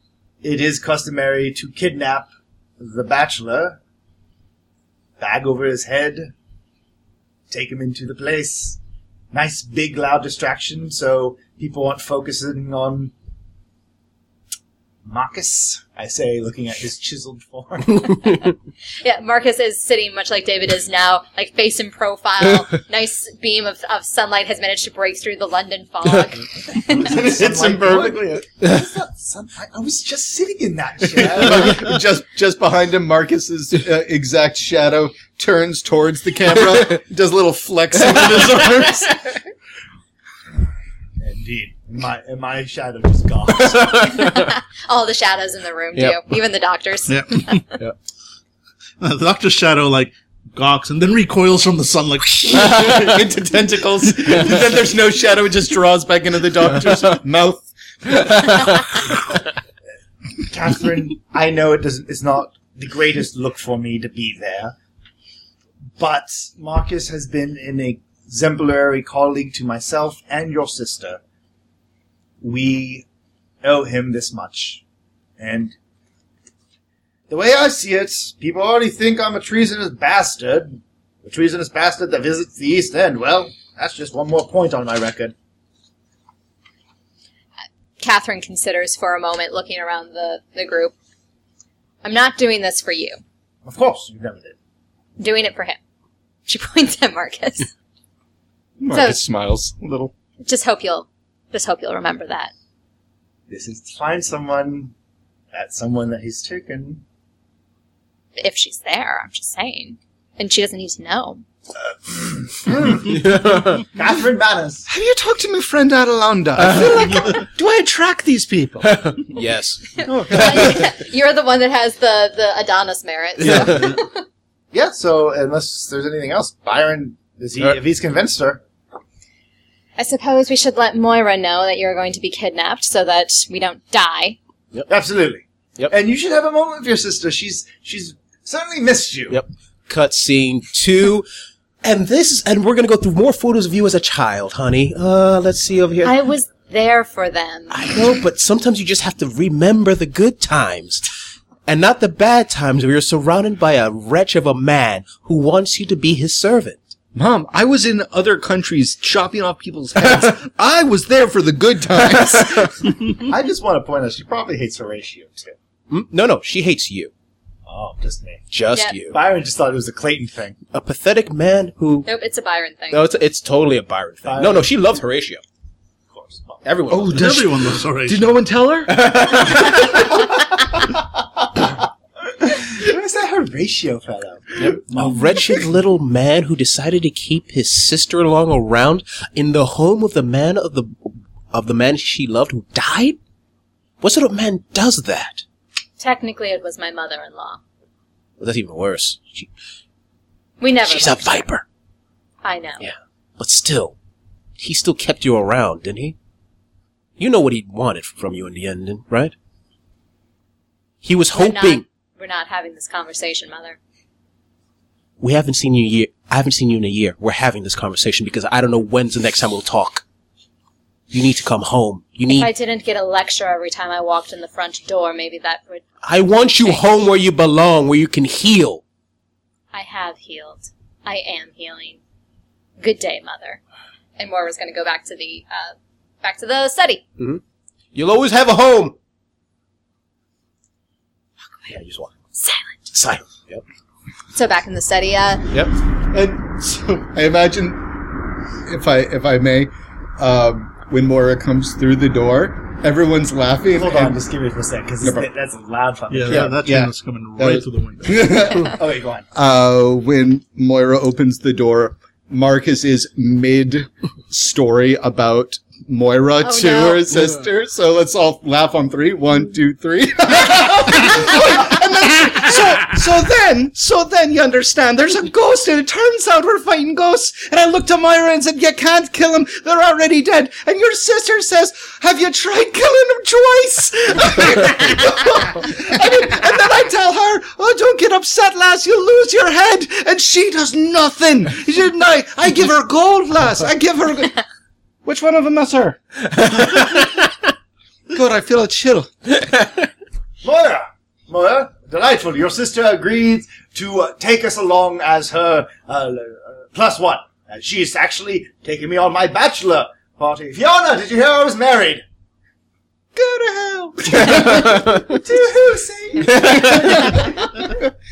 it is customary to kidnap the bachelor, bag over his head, take him into the place. Nice big loud distraction, so people aren't focusing on Marcus. I say, looking at his chiseled form. Yeah, Marcus is sitting much like David is now, like face in profile. nice beam of, of sunlight has managed to break through the London fog. Hits him perfectly. I was just sitting in that chair. just just behind him, Marcus's uh, exact shadow turns towards the camera, does a little flexing with his arms. Indeed, my and my shadow just gone. All the shadows in the room Yep. too, even the doctors. Yeah. Uh, The Doctor Shadow like gawks and then recoils from the sun like into tentacles. And then there's no shadow; it just draws back into the doctor's mouth. Catherine, I know it doesn't. It's not the greatest look for me to be there, but Marcus has been an exemplary colleague to myself and your sister. We owe him this much, and the way I see it, people already think I'm a treasonous bastard, a treasonous bastard that visits the East End. Well, that's just one more point on my record. Catherine considers for a moment, looking around the, the group. I'm not doing this for you. Of course, you never did. I'm doing it for him. She points at Marcus. Marcus smiles a little. just hope you'll just hope you'll remember that. This is to find someone. That's someone that he's taken. If she's there, I'm just saying. And she doesn't need to know. Catherine Manners. Have you talked to my friend Adelanda? I feel like, do I attract these people? yes. You're the one that has the, the Adonis merit. so- Yeah, so unless there's anything else, Byron, is he, Uh, if he's convinced her, I suppose we should let Moira know that you're going to be kidnapped so that we don't die. absolutely. Yep. And you should have a moment with your sister. She's she's certainly missed you. Yep. Cut scene two. And this, and we're gonna go through more photos of you as a child, honey. Uh, let's see over here. I was there for them. I know, but sometimes you just have to remember the good times. And not the bad times where you're surrounded by a wretch of a man who wants you to be his servant. Mom, I was in other countries chopping off people's heads. I was there for the good times. I just want to point out she probably hates Horatio too. Mm, No, no, she hates you. Oh, just me. Just Yep. you. Byron just thought it was a Clayton thing. A pathetic man who. Nope, it's a Byron thing. No, it's, it's totally a Byron thing. No, no, she loves Horatio. Of course. Everyone. Oh, loves does she- Everyone loves Horatio. did no one tell her? Where's that Horatio fellow? a wretched little man who decided to keep his sister along around in the home of the man of the of the man she loved who died. What sort of man does that? Technically, it was my mother-in-law. Well, that's even worse. She, We never. she's a viper, I know. Yeah. but still, he still kept you around, didn't he? You know what he wanted from you in the end, right? He was We're not- hoping. we're not having this conversation, mother. we haven't seen you in a year. I haven't seen you in a year. We're having this conversation because I don't know when's the next time we'll talk. You need to come home. You need. If I didn't get a lecture every time I walked in the front door, maybe that would. I want you home where you belong, where you can heal. I have healed. I am healing. Good day, mother. And Moira's going to go back to the uh, back to the study. You'll always have a home. Yeah, you just walk. Silent. Silent. Yep. So back in the study, uh, Yep. And so I imagine, if I if I may, um, when Moira comes through the door, everyone's laughing. Hold and- on, just give me a second, because No problem. that's a loud fucking yeah, Yeah, that, that yeah. thing is coming right was- through the window. Okay, go on. uh, when Moira opens the door, Marcus is mid story about Moira Oh, to no. her sister. So let's all laugh on three. One, two, three. Like, and that's- so, so then, so then you understand. There's a ghost, and it turns out we're fighting ghosts. And I looked at Moira and said, "You can't kill him. They're already dead." And your sister says, "Have you tried killing him twice?" and, it- and then I tell her, "Oh, don't get upset, lass. You'll lose your head." And she does nothing. She didn't- I, I give her gold, lass. I give her. go- Which one of them is her? God, I feel a chill. Moira! Moira, delightful. Your sister agreed to uh, take us along as her uh, uh, plus one. Uh, she's actually taking me on my bachelor party. Fiona, did you hear I was married? Go to hell. to who, Satan?